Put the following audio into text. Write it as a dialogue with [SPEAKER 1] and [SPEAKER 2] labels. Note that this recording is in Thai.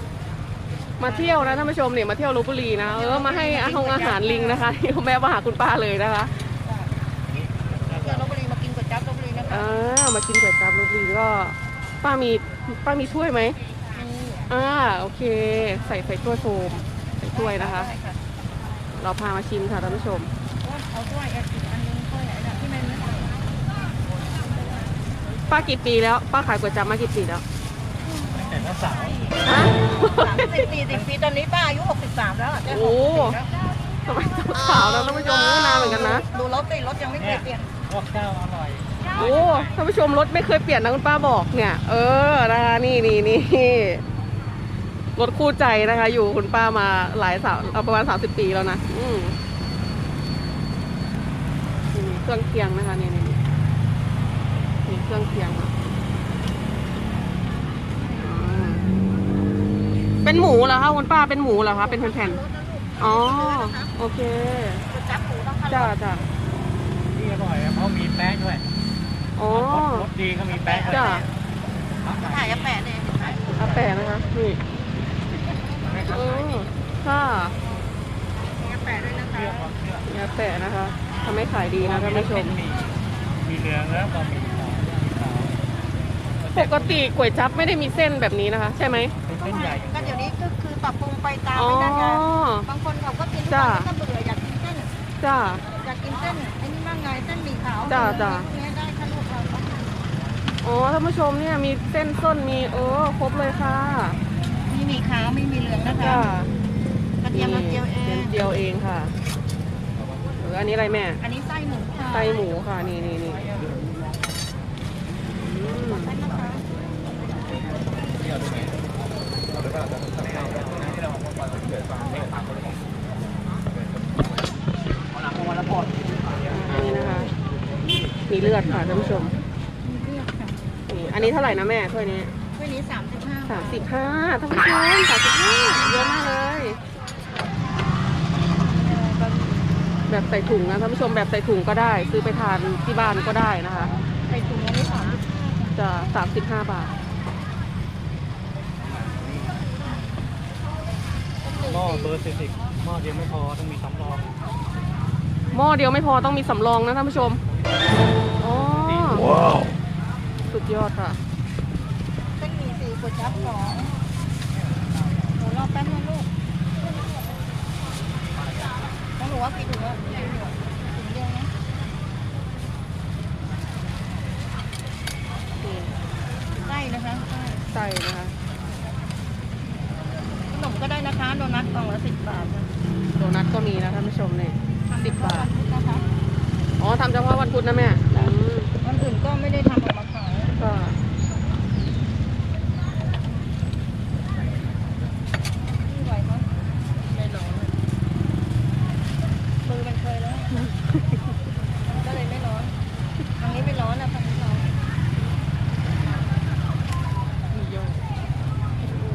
[SPEAKER 1] มาเที่ยวนะท่านผู้ชมเนี่ยมาเที่ยวลบบุรีนะเออมาให้อาหงอาหารลิงนะคะที่แม่มาหาคุณป้าเลยนะคะ
[SPEAKER 2] เที่ยวลบบุรีมากินก๋วยจั๊บลบบุรีนะคะ
[SPEAKER 1] อ่ามากินก๋วยจั๊บลบบุรีก็ป้ามี ป้ามีถ้วยไหมอ่าโอเค ใส่ใส่ถ้วยโฟมใส่ถ้วยนะคะ เราพามาชิมค่ะท่านผู้ชม
[SPEAKER 2] เอาถ้วยอีกอันนึงถ้วยไหนที่มัน
[SPEAKER 1] ป้ากี่ปีแล้ว ป้าขายก๋วยจั๊บมากี่ปีแล้ว
[SPEAKER 3] ตั้งแต่นักสาว
[SPEAKER 1] ฮะ
[SPEAKER 2] สามสิบสี่สิบปีตอนนี้ป้าอายุหกสิบสามแล้วอะได้ห
[SPEAKER 1] โอ้
[SPEAKER 2] กสิบแล้ว
[SPEAKER 1] สมัยสาวๆนะท่านผู้ชมก็นานเหมือนกันนะ
[SPEAKER 2] ดูรถติรถยังไม่เคยเปลี่ยน
[SPEAKER 3] พวกเจ้าอร่อย
[SPEAKER 1] โอ้ท่านผู้ชมรถไม่เคยเปลี่ยนนะคุณป้าบอกเนี่ย เออนะคะนี่นี่นี่รถคู่ใจนะคะ อยู่คุณป้ามาหลายสาวเอาประมาณสามสิบปีแล้วนะอืมนี่นี่เครื่องเคียงนะคะนี่นี่นี่นี่เครื่องเคียงนะอ่าเป็นหมูเหรอคะคุณป้าเป็นหมูเหรอคะเป็นแผ่นๆอ๋อโอเค
[SPEAKER 2] ก๋วยจั๊บหมูต้อง
[SPEAKER 1] จ้าจ้า
[SPEAKER 3] ที่อร่อยอะเพราะมีแป้งด้วย
[SPEAKER 1] อ๋อ
[SPEAKER 3] รสดีก็มีแป้งด้วย
[SPEAKER 1] จ้า
[SPEAKER 2] ถ่ายอาแปะเลยถ่าย
[SPEAKER 1] อาแปะนะคะนี่
[SPEAKER 3] ไม่ครับ
[SPEAKER 1] เออค่ะ
[SPEAKER 2] มีอาแปะด้วยนะคะ
[SPEAKER 3] เชื่อความเชื่อ
[SPEAKER 1] นี่อาแปะนะคะทำให้ขายดีนะท่านผู้ชม
[SPEAKER 3] มีมีเหลืองแล้วก็มีขาวมีขาวรส
[SPEAKER 1] ปกติก๋วยจั๊บไม่ได้มีเส้นแบบนี้นะคะ ใช่ไหม
[SPEAKER 3] เป็นเส้นใหญ่
[SPEAKER 2] ก็เดี๋ยวนี้ก็คือปรับปรุงไปตาม
[SPEAKER 1] อ๋อ
[SPEAKER 2] ไม่ได้ไงบางคนเขาก็กิน
[SPEAKER 1] จ้ะ
[SPEAKER 2] ก็เบื่ออยากกินเส้น
[SPEAKER 1] จ้า
[SPEAKER 2] อยากกินเส้นไอ้นี่บ้างไงเส้นหมี่ขาว
[SPEAKER 1] จ้ะจ้ะ
[SPEAKER 2] พวกนี้ได้ค่ะลูกเราก็
[SPEAKER 1] อ๋อท่านผู้ชมเนี่ยมีเส้นส้นมีเออครบเลยค่ะ
[SPEAKER 2] มีหมี่ขาวมีหมี่เหลืองนะคะ
[SPEAKER 1] จ้าก
[SPEAKER 2] ระเทียมเราเจียวเอง
[SPEAKER 1] เจียวเองค่ะหรืออันนี้อะไรแม่
[SPEAKER 2] อันนี้ไส้หมูค่ะ
[SPEAKER 1] ไส้หมูค่ะนี่นี่นี่อืม
[SPEAKER 2] ไส้นะคะ
[SPEAKER 1] อันนี้นะคะ มีเลือดค่ะท่านผู้ชม
[SPEAKER 2] มีเลือดค่ะ
[SPEAKER 1] นี่ อันนี้เท่าไหร่นะแม่ถ้วยนี้
[SPEAKER 2] ถ้วยนี้สามสิบห้า
[SPEAKER 1] สามสิบห้าท่านผู้ชมสามสิบห้าเยอะมากเลย แบบใส่ถุงนะท่านผู้ชมแบบใส่ถุงก็ได้ ซื้อไปทานที่บ้านก็ได้นะคะ
[SPEAKER 2] ใส่ถุงอันนี้สามสิบห้า
[SPEAKER 1] จะสามสิบห้าบาท
[SPEAKER 3] หม้อเบอร์สี่สิบหม้อเดียวไม่พอต้องมีสำรอง
[SPEAKER 1] หม้อเดียวไม่พอต้องมีสำรองนะท่านผู้ชมอ๋อสุด ยอดค่ะ
[SPEAKER 2] เส้นหมี่สี่ก๋วยจั๊บสองหนูรอแป๊บนึงลูกแล้วหนูว่ากี่ถุงอะกี่ถุงอะถุงเดียวนะ
[SPEAKER 1] นี่
[SPEAKER 2] ไส้นะคะไส้
[SPEAKER 1] ใส่นะคะ
[SPEAKER 2] ขนมก็ได้นะคะโดนัทกล่องละสิบบาทค่ะ
[SPEAKER 1] โดนัทก็มีนะท่านผู้ชมเนี่ยสิบบาท
[SPEAKER 2] นะคะ
[SPEAKER 1] อ๋อทำเฉพาะวันพุธนะแม่อืม
[SPEAKER 2] วันอื่นก็ไม่ได้ทำออกมาขาย
[SPEAKER 1] ก็
[SPEAKER 2] ไม่ไหวมั้งไม่ร้อนมือมันเคยแล้วมันก็เลยไม่ร้อนทางนี้ไม่ร้อนนะทางนี้ร้อน
[SPEAKER 1] มีเยอะ